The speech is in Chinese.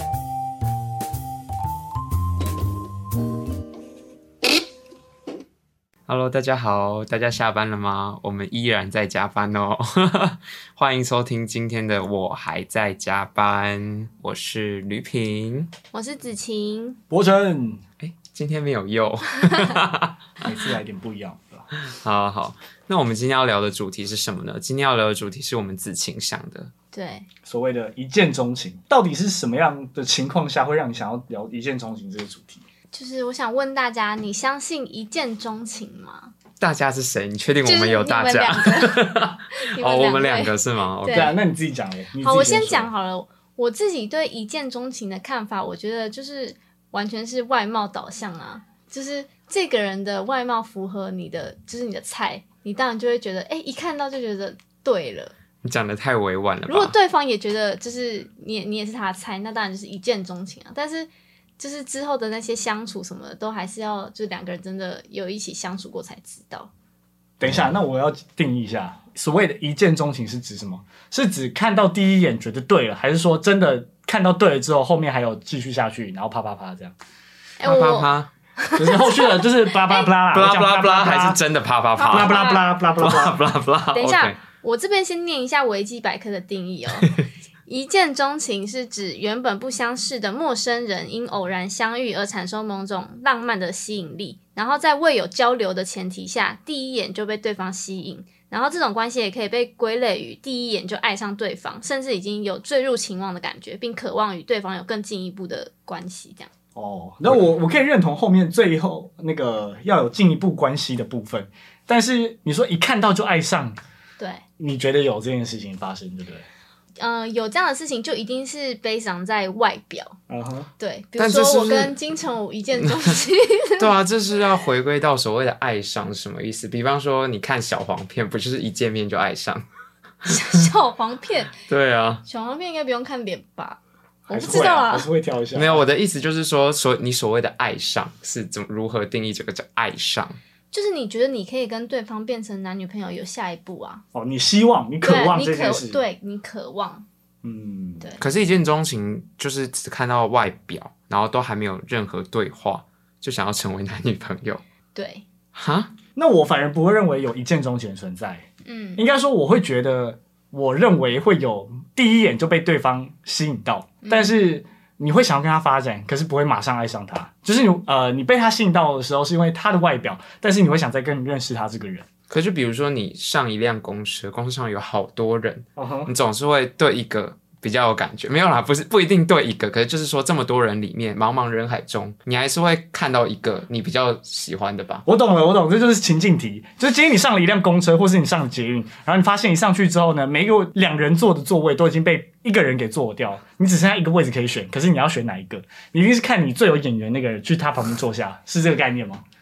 Hello，大家好，大家下班了吗？我们依然在加班哦， 欢迎收听今天的《我还在加班》，我是吕平。我是子晴，博成，哎，今天没有柚。每次来点不一样的啦。好好好，那我们今天要聊的主题是什么呢？今天要聊的主题是我们子晴想的，对，所谓的一见钟情，到底是什么样的情况下会让你想要聊一见钟情这个主题？就是我想问大家，你相信一见钟情吗？大家是谁？你确定就是我们有大你家？们两个你哦，我们位两 个是吗对？OK，对啊，那你自己讲嘞。你自己好，我先说讲。好了。我自己对一见钟情的看法，我觉得就是完全是外貌导向啊，就是这个人的外貌符合你的，就是你的菜，你当然就会觉得，哎、一看到就觉得对了。你讲的太委婉了如果吧？对方也觉得就是你也你也是他的菜，那当然就是一见钟情啊。但是就是之后的那些相处什么的，都还是要就两个人真的有一起相处过才知道。等一下，那我要定义一下，所谓的一见钟情是指什么？是指看到第一眼觉得对了，还是说真的看到对了之后，后面还有继续下去，然后啪啪啪这样？哎、啪啪我啪就是后续的，就是啪啪啪啦，啪我啦啪讲啦 啪啪啦，还是真的啊啪啪啪啪？啦啪啦啪啦啪啦啪啦啪啦。啪啦啪啦。等一下 OK 我这边先念一下维基百科的定义哦。 一见钟情是指原本不相识的陌生人因偶然相遇而产生某种浪漫的吸引力，然后在未有交流的前提下，第一眼就被对方吸引，然后这种关系也可以被归类于第一眼就爱上对方，甚至已经有坠入情网的感觉，并渴望与对方有更进一步的关系。这样，哦，那我我可以认同后面最后那个要有进一步关系的部分，但是你说一看到就爱上，对，你觉得有这件事情发生，对不对？嗯、有这样的事情就一定是悲伤在外表，嗯哼，对，比如但这是说不我是跟金城武一见钟情。对啊，这是要回归到所谓的爱上是什么意思？比方说，你看小黄片，不就是一见面就爱上？ 小黄片，对啊，小黄片应该不用看脸吧？我还不是知会道啊，还啊是。会挑一下。没有，我的意思就是说，所你所谓的爱上是怎么如何定义这个叫爱上？就是你觉得你可以跟对方变成男女朋友，有下一步啊？哦，你希望你渴对望你这件渴事，，对你渴望，嗯，对可是，一见钟情就是只看到外表，然后都还没有任何对话，就想要成为男女朋友， 对，哈？那我反而不会认为有一见钟情的存在，嗯，应该说我会觉得，我认为会有第一眼就被对方吸引到，但是你会想要跟他发展，可是不会马上爱上他。就是你呃，你被他吸引到的时候，是因为他的外表，但是你会想再更认识他这个人。可是，比如说你上一辆公车，公车上有好多人，嗯哼，你总是会对一个比较有感觉，没有啦，不是不一定对一个，可是就是说这么多人里面，茫茫人海中，你还是会看到一个你比较喜欢的吧？我懂了，我懂，这就是情境题。就是今天你上了一辆公车，或是你上了捷运，然后你发现一上去之后呢，每一个两人座的座位都已经被一个人给坐掉，你只剩下一个位置可以选，可是你要选哪一个？你一定是看你最有眼缘那个人去他旁边坐下，是这个概念吗？